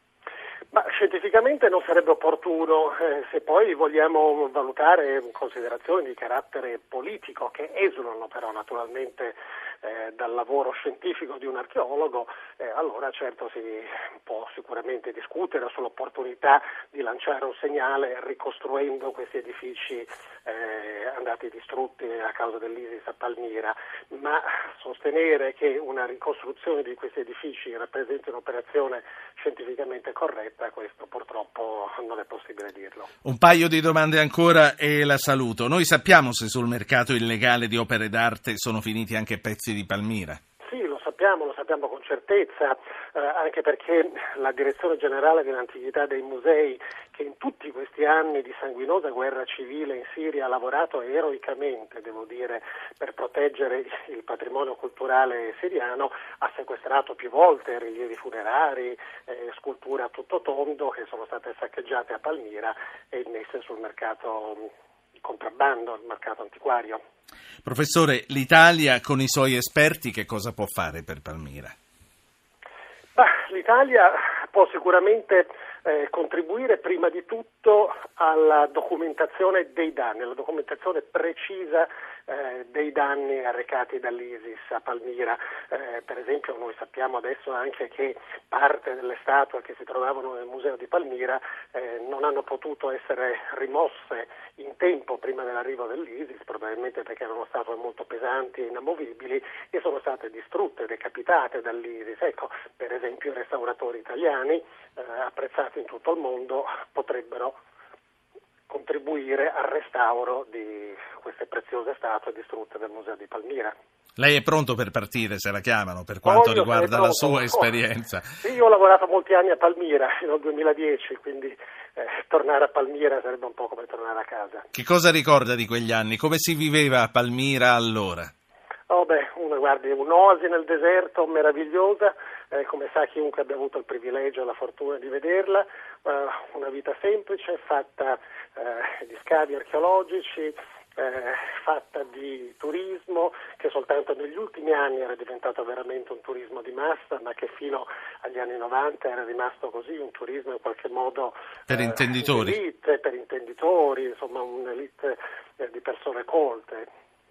Ma scientificamente non sarebbe opportuno, eh, se poi vogliamo valutare considerazioni di carattere politico che esulano però naturalmente eh, dal lavoro scientifico di un archeologo, eh, allora certo si può sicuramente discutere sull'opportunità di lanciare un segnale ricostruendo questi edifici eh, andati distrutti a causa dell'ISIS a Palmira, ma sostenere che una ricostruzione di questi edifici rappresenti un'operazione scientificamente corretta, questo purtroppo non è possibile dirlo. Un paio di domande ancora e la saluto. Noi sappiamo se sul mercato illegale di opere d'arte sono finiti anche pezzi di Palmira? Sì, lo sappiamo, lo sappiamo con certezza, eh, anche perché la Direzione Generale dell'Antichità dei Musei, che in tutti questi anni di sanguinosa guerra civile in Siria ha lavorato eroicamente, devo dire, per proteggere il patrimonio culturale siriano, ha sequestrato più volte rilievi funerari, eh, sculture a tutto tondo che sono state saccheggiate a Palmira e messe sul mercato contrabbando, il mercato antiquario. Professore, l'Italia con i suoi esperti che cosa può fare per Palmira? Bah, L'Italia può sicuramente eh, contribuire prima di tutto alla documentazione dei danni, alla documentazione precisa eh, dei danni arrecati dall'ISIS a Palmira. Eh, per esempio noi sappiamo adesso anche che parte delle statue che si trovavano nel museo di Palmira eh, non hanno potuto essere rimosse in tempo prima dell'arrivo dell'ISIS, probabilmente perché erano statue molto pesanti e inamovibili e sono state distrutte, decapitate dall'ISIS. Ecco, per esempio i restauratori italiani eh, apprezzati in tutto il mondo potrebbero contribuire al restauro di queste preziose statue distrutte del Museo di Palmira. Lei è pronto per partire se la chiamano per quanto Voglio, riguarda la sua esperienza? Sì, io ho lavorato molti anni a Palmira fino al 2010, quindi eh, tornare a Palmira sarebbe un po' come tornare a casa. Che cosa ricorda di quegli anni? Come si viveva a Palmira allora? Oh beh, uno guardi un'oasi nel deserto meravigliosa, eh, come sa chiunque abbia avuto il privilegio e la fortuna di vederla, eh, una vita semplice, fatta eh, di scavi archeologici, eh, fatta di turismo che soltanto negli ultimi anni era diventato veramente un turismo di massa, ma che fino agli anni 90 era rimasto così, un turismo in qualche modo Per intenditori. elite, per intenditori, insomma un'elite eh, di persone colte.